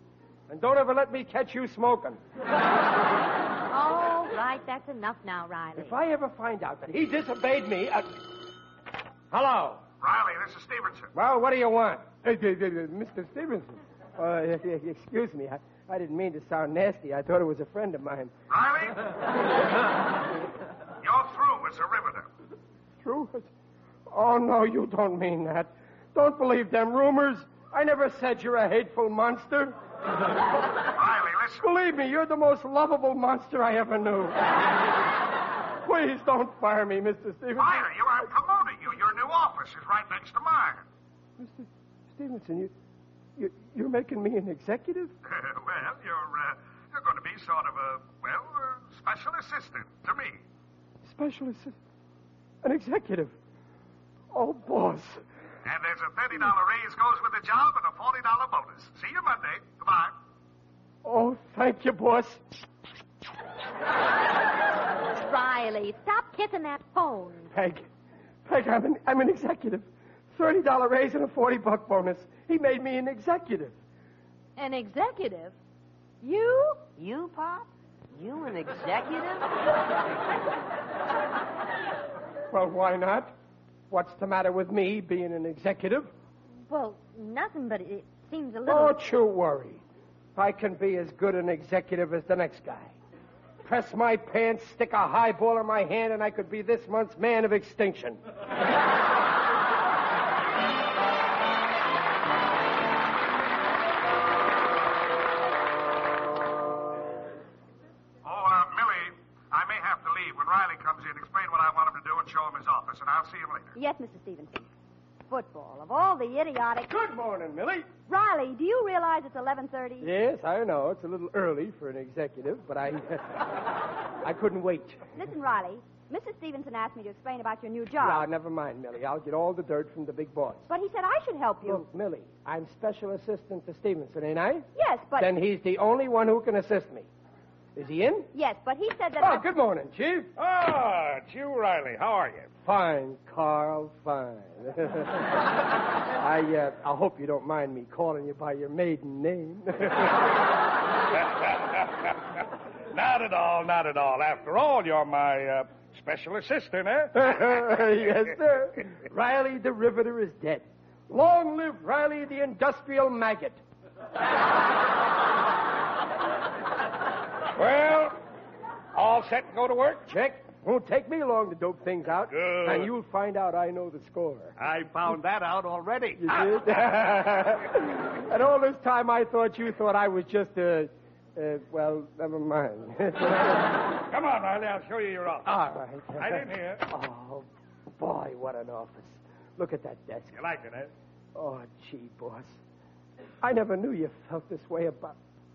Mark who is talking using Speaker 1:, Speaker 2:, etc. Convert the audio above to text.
Speaker 1: And don't ever let me catch you smoking.
Speaker 2: all right, that's enough now, Riley.
Speaker 1: If I ever find out that he disobeyed me, uh, I... hello.
Speaker 3: Riley, this is Stevenson.
Speaker 1: Well, what do you want, Uh, uh, uh, Mr. Stevenson? Uh, Oh, excuse me. I, I didn't mean to sound nasty. I thought it was a friend of mine.
Speaker 3: Riley? You're through, Mr. Riveter.
Speaker 1: True? Oh, no, you don't mean that. Don't believe them rumors. I never said you're a hateful monster.
Speaker 3: Riley, listen.
Speaker 1: Believe me, you're the most lovable monster I ever knew. Please don't fire me, Mr. Stevenson.
Speaker 3: Riley, you, I'm promoting you. Your new office is right next to mine.
Speaker 1: Mr. Stevenson, you, you, you're making me an executive?
Speaker 3: well, you're, uh, you're going to be sort of a, well, uh, special assistant to me.
Speaker 1: Special assistant? An executive? Oh, boss.
Speaker 3: And there's a $30 raise goes with the job and a $40 bonus. See you Monday. Goodbye.
Speaker 1: Oh, thank you, boss.
Speaker 2: Riley, stop kissing that phone.
Speaker 1: Peg. Peg, I'm an, I'm an executive. $30 raise and a 40 buck bonus. He made me an executive.
Speaker 2: An executive? You?
Speaker 4: You, Pop? You an executive?
Speaker 1: Well, why not? What's the matter with me being an executive?
Speaker 2: Well, nothing, but it seems a little.
Speaker 1: Don't you worry. I can be as good an executive as the next guy. Press my pants, stick a highball in my hand, and I could be this month's man of extinction.
Speaker 3: Oh, uh, Millie, I may have to leave. When Riley comes in, explain what I want him to do and show him his office, and I'll see him later.
Speaker 5: Yes, Mr. Stevenson. Football. Of all the idiotic.
Speaker 1: Good morning, Millie.
Speaker 5: Riley, do you realize it's 11.30?
Speaker 1: Yes, I know. It's a little early for an executive, but I. I couldn't wait.
Speaker 5: Listen, Riley, Mrs. Stevenson asked me to explain about your new
Speaker 1: Ah,
Speaker 5: job.
Speaker 1: never mind, Millie. I'll get all the dirt from the big boss.
Speaker 5: But he said I should help you.
Speaker 1: Look, Millie, I'm special assistant to Stevenson, ain't I?
Speaker 5: yes, but...
Speaker 1: Then he's the only one who can assist me. Is he in?
Speaker 5: Yes, but he said that
Speaker 1: Oh,
Speaker 5: I...
Speaker 1: good morning, Chief.
Speaker 3: Ah, it's you, Riley. How are you?
Speaker 1: Fine, Carl, fine. I, uh, I hope you don't mind me calling you by your maiden name.
Speaker 3: not at all, not at all. After all, you're my uh, special assistant, eh?
Speaker 1: yes, sir. Riley the Riveter is dead. Long live Riley the Industrial Maggot.
Speaker 3: Well, all set to go to work?
Speaker 1: Check. Won't take me long to dope things out.
Speaker 3: Good.
Speaker 1: And you'll find out I know the score.
Speaker 3: I found that out already.
Speaker 1: You did? and all this time I thought you thought I was just a. Uh, well, never mind.
Speaker 3: Come on, Riley. I'll show you your office.
Speaker 1: all right.
Speaker 3: Right in here.
Speaker 1: Oh, boy, what an office. Look at that desk.
Speaker 3: You like it, eh?
Speaker 1: Oh, gee, boss. I never knew you felt this way about.